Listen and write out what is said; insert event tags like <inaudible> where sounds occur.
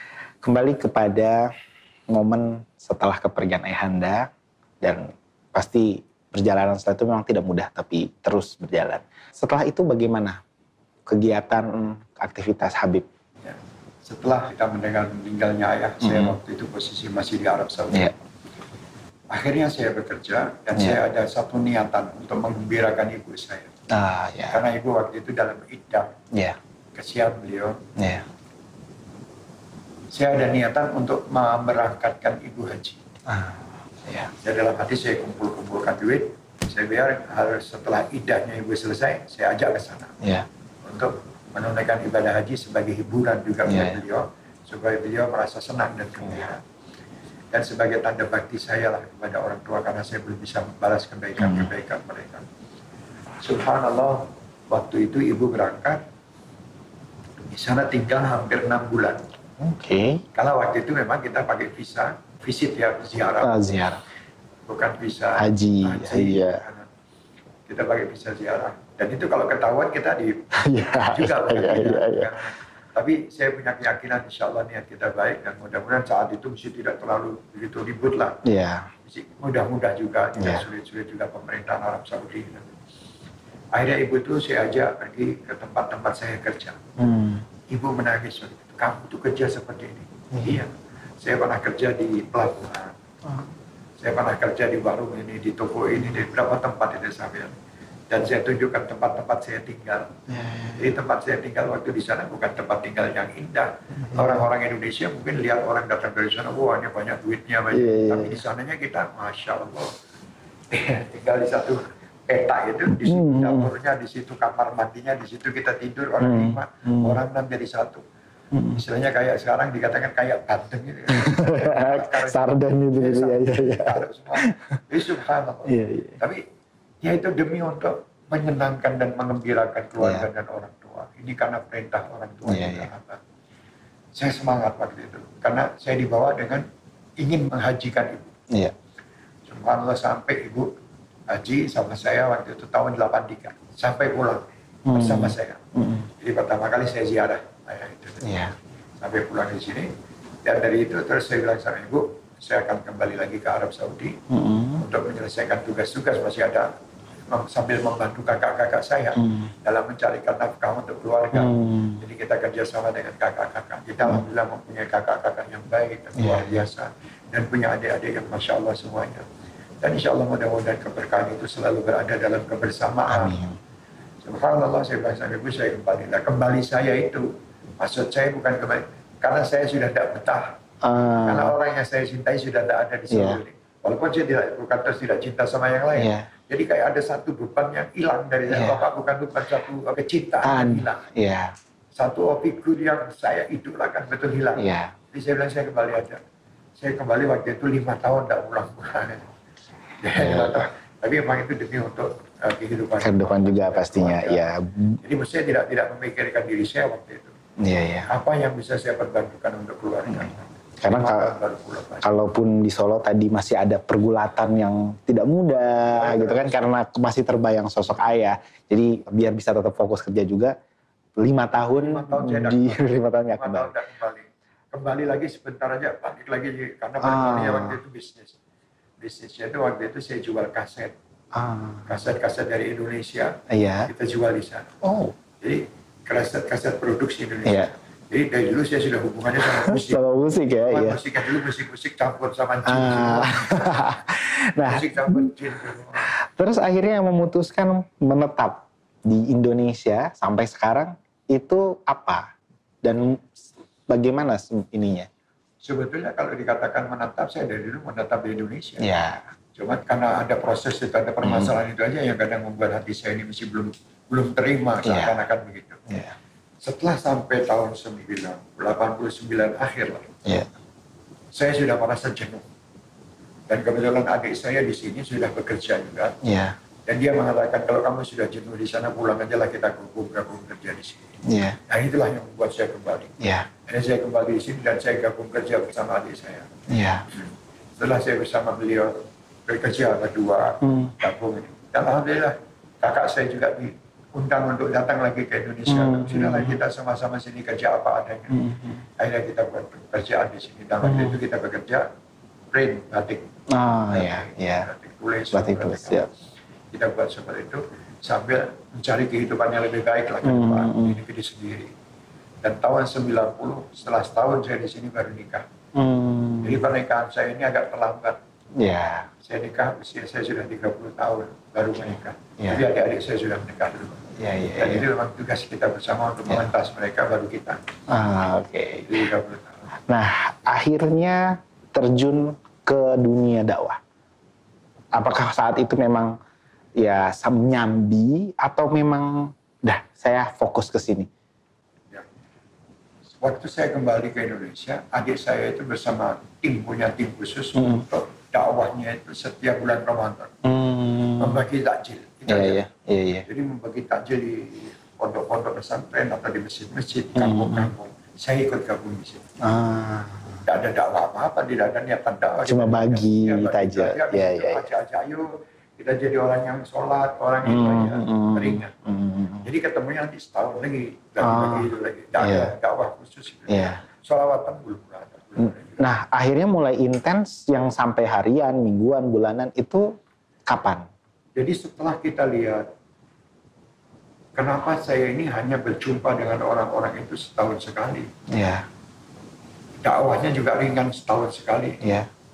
kembali kepada momen setelah kepergian ayahanda dan pasti perjalanan setelah itu memang tidak mudah tapi terus berjalan. Setelah itu bagaimana kegiatan aktivitas Habib? Ya. Setelah kita mendengar meninggalnya ayah, saya Mhm. waktu itu posisi masih di Arab Saudi. Ya. Akhirnya saya bekerja dan Ya. saya ada satu niatan untuk menggembirakan ibu saya. Ah, ya. Karena ibu waktu itu dalam iddah, Ya. kesian beliau. Ya. Saya ada niatan untuk memberangkatkan ibu haji. Ah, ya. Ya dalam hati saya kumpul-kumpulkan duit. Saya biar harus setelah iddahnya ibu selesai, saya ajak ke sana. Ya. untuk menunaikan ibadah haji sebagai hiburan juga Iya, untuk iya. beliau supaya beliau merasa senang dan gembira dan sebagai tanda bakti saya lah kepada orang tua karena saya belum bisa membalas kebaikan-kebaikan mereka Subhanallah waktu itu ibu berangkat di sana tinggal hampir enam bulan Oke. karena waktu itu memang kita pakai visa visit ya ziarah Ah, ziarah. bukan visa Haji, iya. kita pakai visa ziarah dan itu kalau ketahuan kita di <laughs> Ya. juga bukan Ya, tidak, ya, ya. kan. Tapi saya punya keyakinan insya Allah niat kita baik dan mudah-mudahan saat itu mesti tidak terlalu begitu ribut lah. Ya. Mesti mudah-mudah juga, tidak Ya. sulit-sulit juga pemerintahan Arab Saudi. Akhirnya ibu itu saya ajak pergi ke tempat-tempat saya kerja. Hmm. Ibu menangis waktu itu, kamu tuh kerja seperti ini. Hmm. Iya, saya pernah kerja di pelabuhan. Saya pernah kerja di warung ini, di toko ini, di beberapa tempat itu saya Dan saya tunjukkan tempat-tempat saya tinggal. Ya, Jadi tempat saya tinggal waktu di sana bukan tempat tinggal yang indah. Orang-orang Indonesia mungkin lihat orang datang dari sana, wah ini banyak duitnya, banyak. Iya, iya, tapi iya. di sananya kita, masya Allah, <laughs> tinggal di satu petak itu, di situ Hmm. dapurnya, di situ kamar mandinya, di situ kita tidur orang Hmm. lima, Hmm. orang enam jadi satu. Hmm. Istilahnya kayak sekarang dikatakan kayak banteng gitu. <laughs> Sarden gitu, Iya, gitu, ya, ya, ya. taruh semua. Subhanallah. Iya, iya. Tapi ya itu demi untuk menyenangkan dan mengembirakan keluarga Iya. dan orang tua. Ini karena perintah orang tua Iya, juga iya. apa. Saya semangat waktu itu karena saya dibawa dengan ingin menghajikan ibu. Iya. Subhanallah sampai ibu haji sama saya waktu itu tahun 83 sampai pulang Hmm. bersama saya. Hmm. Jadi pertama kali saya ziarah ayah itu Iya. sampai pulang di sini. Dan dari itu terus saya bilang sama ibu, saya akan kembali lagi ke Arab Saudi Hmm. untuk menyelesaikan tugas-tugas masih ada sambil membantu kakak-kakak saya Hmm. dalam mencarikan nafkah untuk keluarga. Hmm. Jadi kita kerjasama dengan kakak-kakak. Kita alhamdulillah mempunyai kakak-kakak yang baik dan luar Iya. biasa dan punya adik-adik yang masya Allah semuanya. Dan insya Allah mudah-mudahan keberkahan itu selalu berada dalam kebersamaan. Amin. Subhanallah saya bilang sama ibu saya kembali. Nah kembali saya itu maksud saya bukan kembali karena saya sudah tidak betah. Karena Ah, orang yang saya cintai sudah tidak ada di sini. Iya. Walaupun saya tidak bukan terus tidak cinta sama yang lain. Iya. Jadi kayak ada satu beban yang hilang dari saya. Iya. Bapak bukan beban satu uh, kecintaan yang an. hilang. Iya. Satu figur yang saya idolakan betul hilang. Iya. Jadi saya bilang saya kembali aja. Saya kembali waktu itu lima tahun tidak pulang-pulang. <laughs> Ya, Iya. lima tahun. Tapi memang itu demi untuk uh, kehidupan. Kehidupan juga pastinya. Ya. Jadi mesti saya tidak tidak memikirkan diri saya waktu itu. Iya, iya. Apa yang bisa saya perbantukan untuk keluarga. Karena kalau- baru pulang lagi. Kalaupun di Solo tadi masih ada pergulatan yang tidak mudah gitu kan karena masih terbayang sosok ayah. Jadi biar bisa tetap fokus kerja juga lima tahun, Lima tahun di <laughs> lima tahun nggak lima kembali. kembali. Kembali lagi sebentar aja, balik lagi karena Ah. waktu itu bisnis. Bisnisnya itu waktu itu saya jual kaset, Ah, kaset-kaset dari Indonesia iya. kita jual di sana. Oh, Jadi kaset-kaset produksi Indonesia. Iya. Jadi dari dulu saya sudah hubungannya sama <laughs> musik. sama musik ya, Cuma iya. musiknya dulu musik-musik campur sama jin. Ah. <laughs> nah, musik campur jin. terus akhirnya yang memutuskan menetap di Indonesia sampai sekarang itu apa? Dan bagaimana ininya? Sebetulnya kalau dikatakan menetap, saya dari dulu menetap di Indonesia. Ya, Cuma karena ada proses itu, ada permasalahan Hmm. itu aja yang kadang membuat hati saya ini masih belum belum terima Iya. seakan-akan begitu. ya, Setelah sampai tahun 9, 89 akhir lah, ya. saya sudah merasa jenuh. Dan kebetulan adik saya di sini sudah bekerja juga. ya, Dan dia mengatakan kalau kamu sudah jenuh di sana pulang aja lah kita gabung-gabung kerja di sini. ya, Nah itulah yang membuat saya kembali. ya, Akhirnya saya kembali di sini dan saya gabung kerja bersama adik saya. ya. Setelah saya bersama beliau bekerja berdua Hmm. gabung ini. Dan alhamdulillah kakak saya juga di undang untuk datang lagi ke Indonesia. Hmm. Sudahlah kita sama-sama sini kerja apa adanya. Hmm. Akhirnya kita buat pekerjaan di sini. Dan waktu Hmm. itu kita bekerja print batik. Oh ya, ya. Batik tulis. Batik tulis, ya. Kita buat seperti itu sambil mencari kehidupan yang lebih baik lah ke Hmm, depan hmm. di negeri sendiri. Dan tahun 90 setelah setahun saya di sini baru nikah. Hmm. Jadi pernikahan saya ini agak terlambat. Ya, Saya nikah usia saya sudah 30 tahun baru menikah. Ya. Tapi adik-adik saya sudah menikah dulu. ya, ya. Dan ya. itu memang tugas kita bersama untuk Ya. mengentas mereka baru kita. Ah, Oke. Jadi 30 tahun. Nah, akhirnya terjun ke dunia dakwah. Apakah saat itu memang ya sam- nyambi atau memang dah saya fokus ke sini? Ya. Waktu saya kembali ke Indonesia, adik saya itu bersama tim punya tim khusus Hmm. untuk dakwahnya itu setiap bulan Ramadan Hmm. membagi takjil. Iya, iya, iya, iya. Jadi membagi takjil di pondok-pondok pesantren atau di masjid-masjid, Hmm. kampung-kampung. Saya ikut gabung di situ. Ah, Tidak ada dakwah apa-apa, tidak ada niatan dakwah. Cuma bagi Ya, takjil. Ya, ya, ya. Aja-aja, ayo kita jadi orang yang sholat, orang yang hmm, banyak hmm, teringat. hmm. Jadi ketemunya nanti setahun lagi, Ah. lagi-lagi itu lagi. Iya. ada dakwah khusus. Gitu. Iya. Sholawatan belum ada. juga. Nah, akhirnya mulai intens yang sampai harian, mingguan, bulanan itu kapan? Jadi setelah kita lihat, kenapa saya ini hanya berjumpa dengan orang-orang itu setahun sekali. Ya, Dakwahnya juga ringan setahun sekali. ya.